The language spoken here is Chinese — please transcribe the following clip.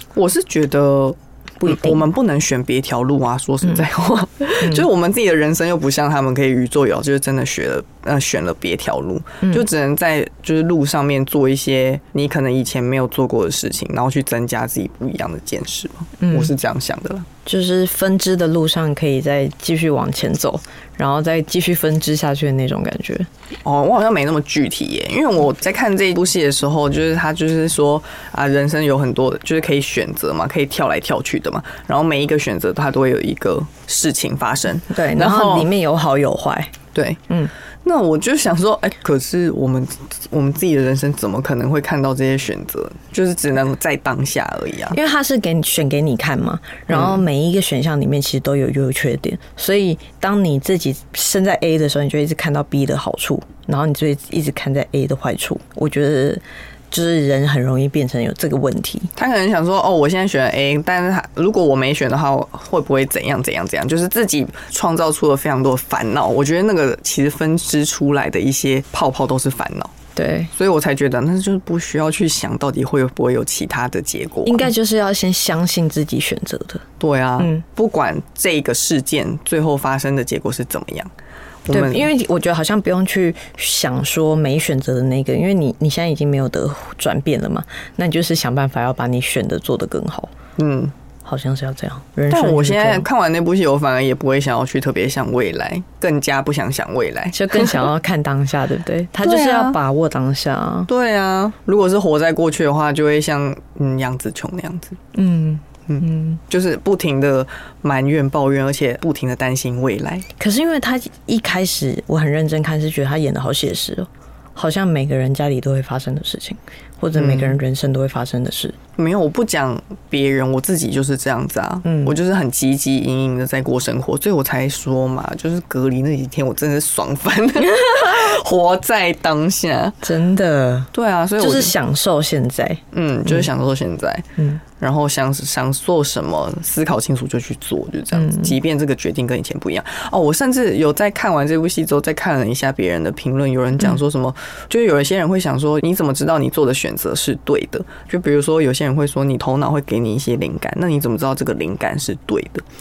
我是觉得。不一嗯定我们不能选别条路啊！说实在话， 就是我们自己的人生又不像他们可以宇宙游，就是真的学了呃选了别条路，就只能在就是路上面做一些你可能以前没有做过的事情，然后去增加自己不一样的见识吧。我是这样想的啦。就是分支的路上可以再继续往前走，然后再继续分支下去的那种感觉。哦，我好像没那么具体耶，因为我在看这一部戏的时候，就是他就是说啊，人生有很多就是可以选择嘛，可以跳来跳去的嘛，然后每一个选择它都会有一个事情发生，对，然然后后里面有好有坏。对，嗯嗯，那我就想说，哎、可是我们我们自己的人生怎么可能会看到这些选择？就是只能在当下而已啊。因为它是给你选给你看嘛，然后每一个选项里面其实都有优缺点，所以当你自己身在 A 的时候，你就一直看到 B 的好处，然后你就一直看在 A 的坏处。我觉得就是人很容易变成有这个问题，他可能想说，哦，我现在选了 A，但是他如果我没选的话，我会不会怎样怎样怎样？就是自己创造出了非常多的烦恼。我觉得那个其实分支出来的一些泡泡都是烦恼，对，所以我才觉得，那就是不需要去想到底会不会有其他的结果啊、应该就是要先相信自己选择的，对啊，嗯不管这个事件最后发生的结果是怎么样，我对，们因为我觉得好像不用去想说没选择的那个，因为你你现在已经没有得转变了嘛，那你就是想办法要把你选的做得更好，嗯，好像是要这样。人生但我就是现这在样看完那部戏，我反而也不会想要去特别想未来，更加不想想未来。就更想要看当下，对不 对？他就是对啊要把握当下啊。对啊，如果是活在过去的话，就会像嗯杨紫琼那样子，嗯，就是不停的埋怨抱怨，而且不停的担心未来。可是因为他一开始我很认真看，是觉得他演的好写实哦，好像每个人家里都会发生的事情，或者每个嗯人人生都会发生的事。没有，我不讲别人，我自己就是这样子啊。嗯我就是很积极、营营的在过生活，所以我才说嘛，就是隔离那几天，我真的是爽翻， 活在当下。真的，对啊，所以我就是享受现在。嗯，就是享受现在，嗯嗯，然后想想做什么，思考清楚就去做，就这样子。即便这个决定跟以前不一样哦，我甚至有在看完这部戏之后，再看了一下别人的评论，有人讲说什么，就是有一些人会想说，你怎么知道你做的选择是对的？就比如说有些人会说，你头脑会给你一些灵感，那你怎么知道这个灵感是对的？